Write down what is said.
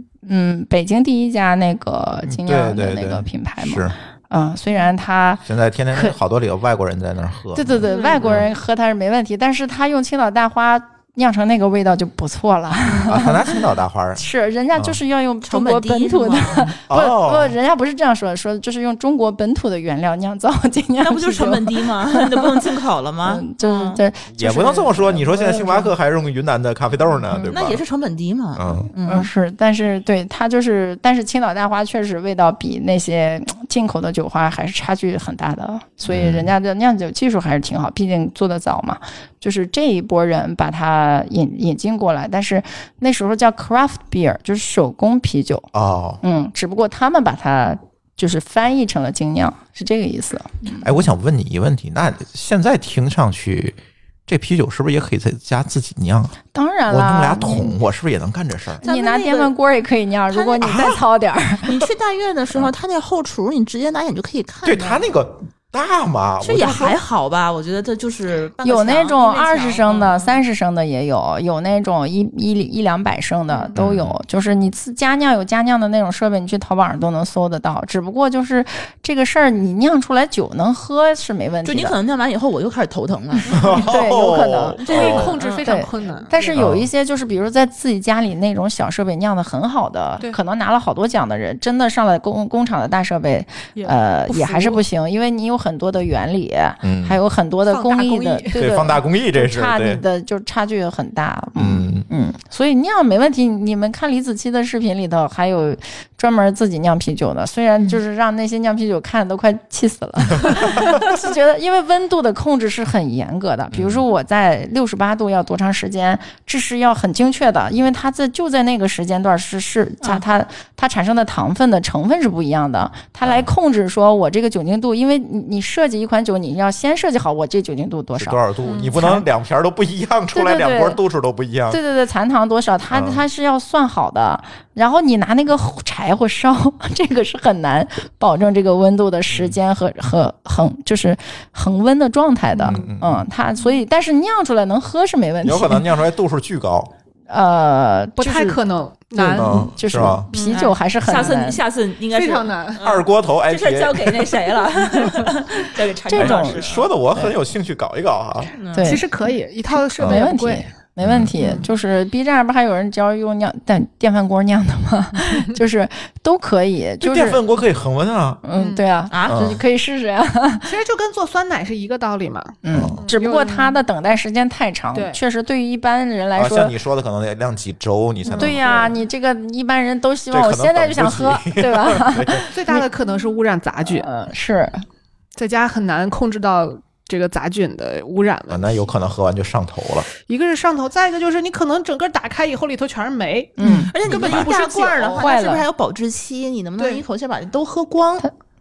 嗯，北京第一家那个精酿对的嗯对那对个品牌嘛，是嗯，虽然它现在天天好多里有外国人在那儿喝，对对对，嗯外国人喝它是没问题，但是他用青岛大花酿成那个味道就不错 了。啊，拿青岛大花儿是，人家就是要用中成国本低本土的，是吗 不哦不，，人家不是这样说的，说就是用中国本土的原料酿造精 酿啤酒，那不就是成本低 吗？那就不能进口了吗？嗯，就是嗯对，也不能这么说。你说现在星巴克还用云南的咖啡豆呢，嗯对吧？那也是成本低嘛。嗯，嗯嗯，是，但是对它就是，但是青岛大花确实味道比那些嗯进口的酒花还是差距很大的，哦所以人家的酿酒技术还是挺好，毕竟做得早嘛。就是这一波人把它引引进过来，但是那时候叫 craft beer，就是手工啤酒，哦，嗯，只不过他们把它就是翻译成了精酿，是这个意思。哎，我想问你一个问题，那现在听上去。这啤酒是不是也可以在家自己酿？当然我啦，弄俩桶，我是不是也能干这事儿？咱你们拿那电个饭锅也可以酿，如它果你再糙点儿。你去大院的时候，他那后厨你直接拿眼就可以看到。对他那个大嘛，这我也就说还好吧，我觉得这就是半个有墙那种一面墙二十升的、嗯三十升的也有，有那种一一一两百升嗯的都嗯有。就是你自家酿有家酿的那种设备，你去淘宝上都能搜得到。只不过就是这个事儿，你酿出来酒能喝是没问就题你可的。能酿完以后我又开始头 疼了。对有可能哦这个控制非常困难。但是有嗯一些就是，比如在自己家里那种小设备酿的很好的对，可能拿了好多奖的人，真的上了工工厂的大设备，也呃，不也还是服不行，因为你有很多的原理，嗯，还有很多的放大工艺工的，艺对对，放大工艺这事差儿，你对，的就差距很大，嗯，嗯，所以酿没问题。你们看李子柒的视频里头，还有专门自己酿啤酒的，虽然就是让那些酿啤酒看都快气死了，是觉得因为温度的控制是很严格的。比如说我在六十八度要多长时间，这是要很精确的，因为它在就在那个时间段是是它它它产生的糖分的成分是不一样的，它来控制说我这个酒精度，因为你你设计一款酒，你要先设计好我这酒精度多是少嗯多。少度？你不能两瓶儿都不一样，出来对对两对锅度数都不一样。对对对，残糖多少，它嗯它是要算好的。然后你拿那个火柴火烧， 这个是很难保证这个温度的时间和和恒就是恒温的状态的。嗯嗯，它所以但是酿出来能喝是没问题。有可能酿出来度数巨高，呃，不就太是可能，难，难嗯，就是吧？啤酒还是很下次难你。下次应该非是常嗯难。二锅头这事儿交 IPA，给那谁 了，交给陈这种老师了哎说的我很有兴趣搞一搞啊。对，其实可以，一套嗯设备没也问不题贵。，没问题。就是 B 站不还有人教用酿但电饭锅酿的吗？ 就是都可以，这就是电饭锅可以恒温啊，嗯，对啊，啊就是可以试试呀。其实就跟做酸奶是一个道理嘛。嗯，只不过它的等待时间太长，对确实对于一般人来啊，说，嗯像你说的可能得晾几周你才能。对呀、你这个一般人都希望这我可能现在就想喝等不，对吧？最大的可能是污染杂菌， 嗯，是，在家很难控制到这个杂菌的污染啊，了。那有可能喝完就上头了。一个是上头，再一个就是你可能整个打开以后里头全是酶，嗯，而且你根本们就一不是大酒罐儿的话，坏它是不了是还有保质期？你能不能对一口气把它都喝光？